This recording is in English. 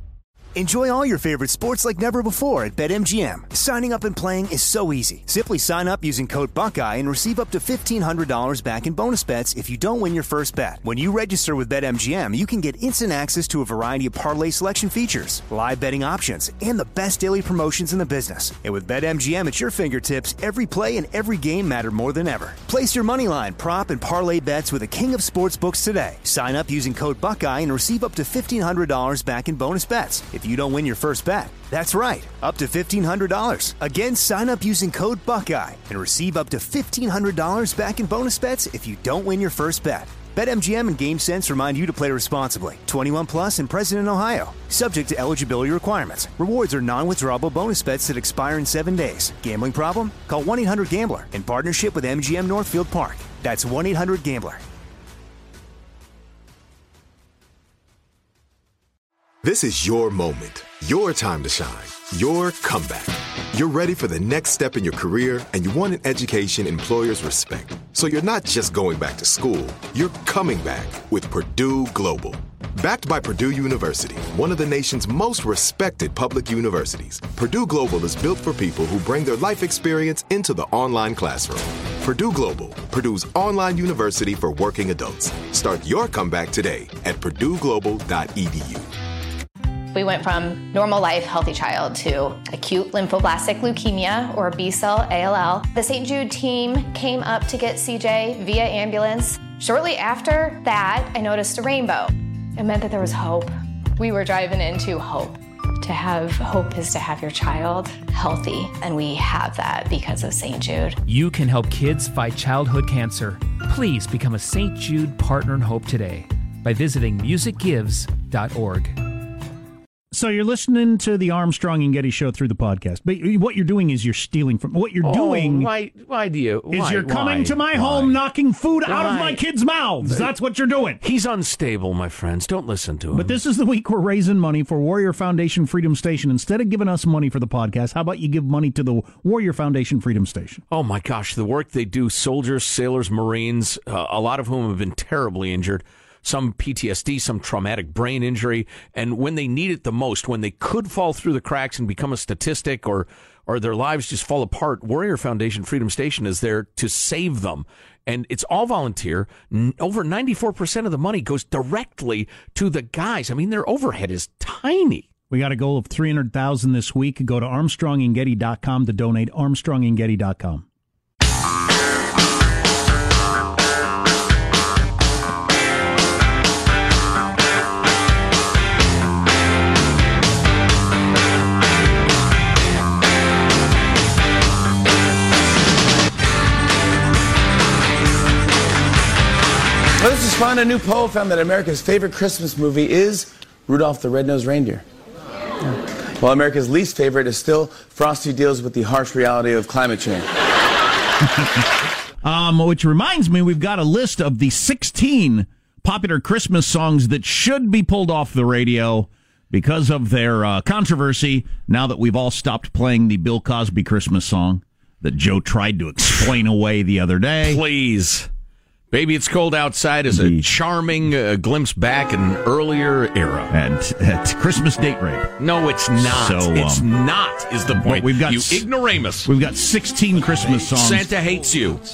Enjoy all your favorite sports like never before at BetMGM. Signing up and playing is so easy. Simply sign up using code Buckeye and receive up to $1,500 back in bonus bets if you don't win your first bet. When you register with BetMGM, you can get instant access to a variety of parlay selection features, live betting options, and the best daily promotions in the business. And with BetMGM at your fingertips, every play and every game matter more than ever. Place your moneyline, prop, and parlay bets with the king of sportsbooks today. Sign up using code Buckeye and receive up to $1,500 back in bonus bets if you don't win your first bet. That's right, up to $1,500. Again, sign up using code Buckeye and receive up to $1,500 back in bonus bets if you don't win your first bet. BetMGM and GameSense remind you to play responsibly. 21 plus and present in Ohio. Subject to eligibility requirements. Rewards are non-withdrawable bonus bets that expire in seven days. Gambling problem? Call 1-800-GAMBLER in partnership with MGM Northfield Park. That's 1-800-GAMBLER. This is your moment, your time to shine, your comeback. You're ready for the next step in your career and you want an education employers respect. So you're not just going back to school, you're coming back with Purdue Global. Backed by Purdue University, one of the nation's most respected public universities, Purdue Global is built for people who bring their life experience into the online classroom. Purdue Global, Purdue's online university for working adults. Start your comeback today at purdueglobal.edu. We went from normal life, healthy child to acute lymphoblastic leukemia or B cell ALL. The St. Jude team came up to get CJ via ambulance. Shortly after that, I noticed a rainbow. It meant that there was hope. We were driving into hope. To have hope is to have your child healthy, and we have that because of St. Jude. You can help kids fight childhood cancer. Please become a St. Jude Partner in Hope today by visiting musicgives.org. So you're listening to the Armstrong and Getty show through the podcast, but what you're doing is you're stealing from what you're Oh, doing. why? Why do you? Is you're coming why? to my Why? home, knocking food out of my kids' mouths. That's what you're doing. He's unstable, my friends. Don't listen to him. But this is the week we're raising money for Warrior Foundation Freedom Station. Instead of giving us money for the podcast, how about you give money to the Warrior Foundation Freedom Station? Oh my gosh, the work they do, soldiers, sailors, Marines, uh, a lot of whom have been terribly injured, some PTSD, some traumatic brain injury, and when they need it the most, when they could fall through the cracks and become a statistic or or their lives just fall apart, Warrior Foundation Freedom Station is there to save them. And it's all volunteer. Over 94% of the money goes directly to the guys. I mean, their overhead is tiny. We got a goal of 300,000 this week. Go to armstrongandgetty.com to donate armstrongandgetty.com. Well, this fun. A new poll found that America's favorite Christmas movie is Rudolph the Red-Nosed Reindeer. While America's least favorite is still Frosty deals with the harsh reality of climate change. Um, which reminds me, we've got a list of the 16 popular Christmas songs that should be pulled off the radio because of their uh, controversy. Now that we've all stopped playing the Bill Cosby Christmas song that Joe tried to explain away the other day. Please. Baby, it's cold outside is a charming uh, glimpse back in an earlier era. And at Christmas date rape. No, it's not. So, it's um, not. Is the point? we've got you s- ignoramus. We've got 16 Christmas songs. Santa hates you.